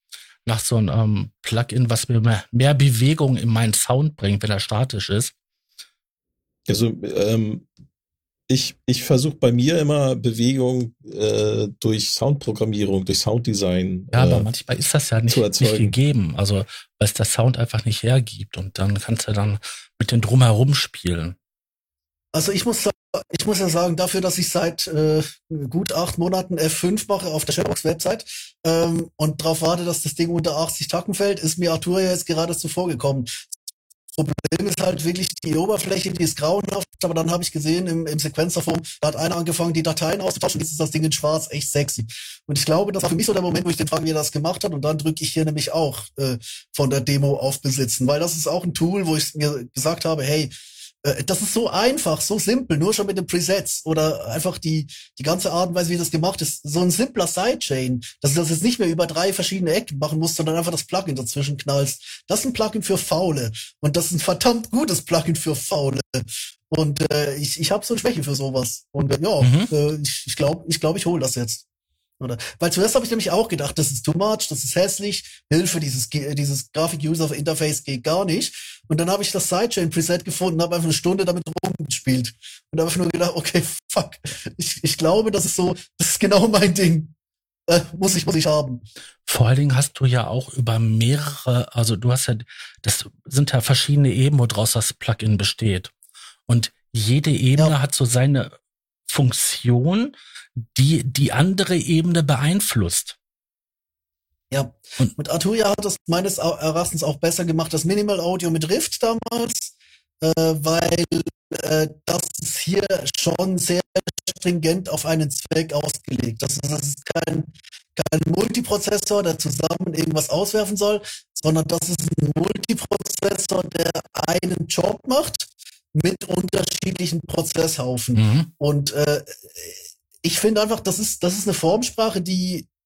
nach so einem ähm, Plugin, was mir mehr, mehr Bewegung in meinen Sound bringt, wenn er statisch ist. Also ähm, ich, ich versuche bei mir immer Bewegung äh, durch Soundprogrammierung, durch Sounddesign. Ja, äh, aber manchmal ist das ja nicht, nicht gegeben. Also, weil es der Sound einfach nicht hergibt. Und dann kannst du dann mit den Drumherum spielen. Also ich muss ich muss ja sagen, dafür, dass ich seit äh, gut acht Monaten F5 mache auf der Sherbox-Website ähm, und darauf warte, dass das Ding unter 80 Tacken fällt, ist mir Arthur ja jetzt gerade zuvor gekommen. Problem ist halt wirklich die Oberfläche, die ist grauenhaft, aber dann habe ich gesehen im, im Sequenzerform, da hat einer angefangen, die Dateien auszutauschen, jetzt ist das Ding in schwarz echt sexy. Und ich glaube, das war für mich so der Moment, wo ich den frage, wie er das gemacht hat und dann drücke ich hier nämlich auch äh, von der Demo auf Besitzen, weil das ist auch ein Tool, wo ich mir gesagt habe, hey, äh, das ist so einfach, so simpel, nur schon mit den Presets oder einfach die, die ganze Art und Weise, wie das gemacht ist. So ein simpler Sidechain, dass du das jetzt nicht mehr über drei verschiedene Ecken machen musst, sondern einfach das Plugin dazwischen knallst. Das ist ein Plugin für Faule. Und das ist ein verdammt gutes Plugin für Faule. Und äh, ich, ich habe so eine Schwäche für sowas. Und äh, ja, mhm. äh, ich glaube, ich, glaub, ich, glaub, ich hole das jetzt. Oder? Weil zuerst habe ich nämlich auch gedacht, das ist too much, das ist hässlich, Hilfe, dieses, dieses Grafik-User-Interface geht gar nicht. Und dann habe ich das Sidechain-Preset gefunden, habe einfach eine Stunde damit rumgespielt. Und habe einfach nur gedacht, okay, fuck, ich, ich glaube, das ist so, das ist genau mein Ding. äh, muss ich, muss ich haben. Vor allen Dingen hast du ja auch über mehrere, also du hast ja, das sind ja verschiedene Ebenen, woraus das Plugin besteht. Und jede Ebene ja. hat so seine Funktion, die die andere Ebene beeinflusst. Ja, und mit Arturia hat das meines Erachtens auch besser gemacht, das Minimal Audio mit Rift damals, äh, weil äh, das ist hier schon sehr stringent auf einen Zweck ausgelegt. Das, das ist kein, kein Multiprozessor, der zusammen irgendwas auswerfen soll, sondern das ist ein Multiprozessor, der einen Job macht mit unterschiedlichen Prozesshaufen. Mhm. Und äh, ich finde einfach, das ist, das ist eine Formsprache, die